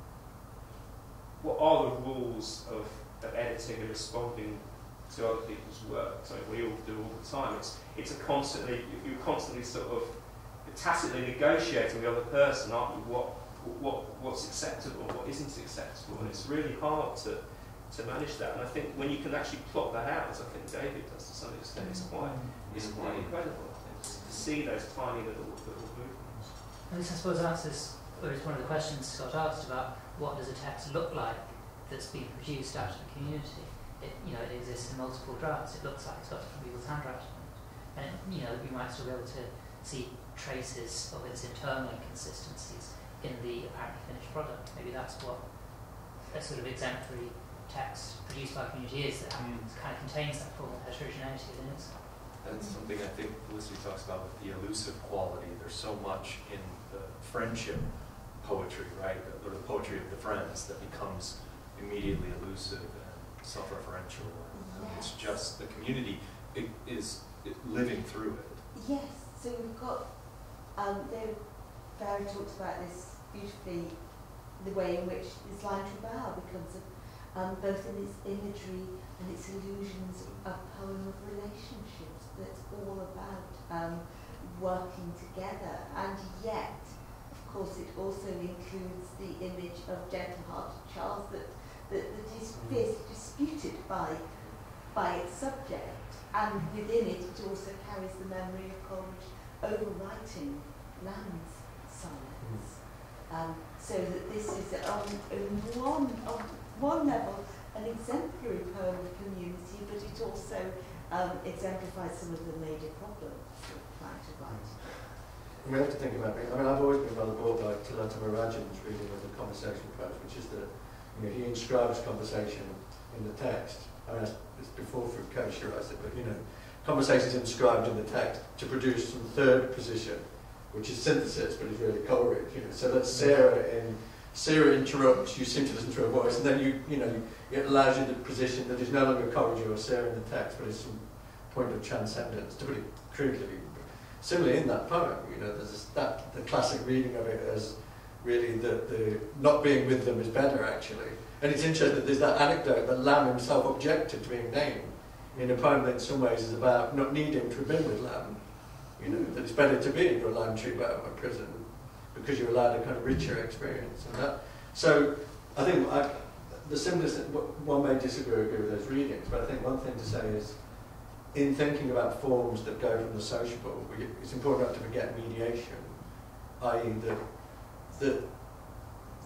what are the rules of, of editing and responding to other people's work? So we all do all the time. It's it's a constantly you're constantly sort of tacitly negotiating with the other person, aren't you? What what what's acceptable, what isn't acceptable, and it's really hard to to manage that. And I think when you can actually plot that out, as I think David does to some extent, it's quite, it's quite mm. incredible, I think, to see those tiny little, little movements. And this, I suppose, answers or is one of the questions Scott asked about what does a text look like that's been produced out of the community. it, you know, it exists in multiple drafts. It looks like it's got different people's handwriting on it. And, it, you know, we might still be able to see traces of its internal inconsistencies in the apparently finished product. Maybe that's what a sort of exemplary text produced by a community is that kind of contains that form of heterogeneity within itself. That's something I think Felicity talks about with the elusive quality. There's so much in the friendship poetry, right? Or the poetry of the friends that becomes immediately elusive and self-referential. And It's just the community i- is living through it. Yes, so we've got, um, there, Barry talks about this beautifully, the way in which this Lime-Tree Bower becomes, a, um, both in its imagery and its illusions, a poem of relationships that's all about um, working together. And yet, of course, it also includes the image of gentle-hearted Charles that, that, that is fiercely disputed by, by its subject. And within it, it also carries the memory of Coleridge overwriting Lamb's sonnets. Um, so that this is on, on one on one level an exemplary poem of community, but it also um, exemplifies some of the major problems of trying we have to think about it. I mean, I've always been rather bored by Tilottama Rajan's reading of the conversation prose, which is that you know, he inscribes conversation in the text. I mean, that's- it's before Foucault theorised it, but you know, conversation is inscribed in the text to produce some third position, which is synthesis, but is really Coleridge. You know, so that Sarah in Sarah interrupts, you seem to listen to her voice, and then you, you know, it allows you the position that is no longer Coleridge or Sarah in the text, but it's some point of transcendence, to put it crudely. Similarly, in that poem, you know, there's that the classic reading of it as really the, the not being with them is better, actually. And it's interesting that there's that anecdote that Lamb himself objected to being named in a poem that in some ways is about not needing to have been with Lamb. You know, that it's better to be in your Lime-Tree Bower My Prison because you're allowed a kind of richer experience. And that, so I think I, the simplest, one may disagree or agree with those readings, but I think one thing to say is in thinking about forms that go from the sociable, it's important not to forget mediation, i.e. that, that,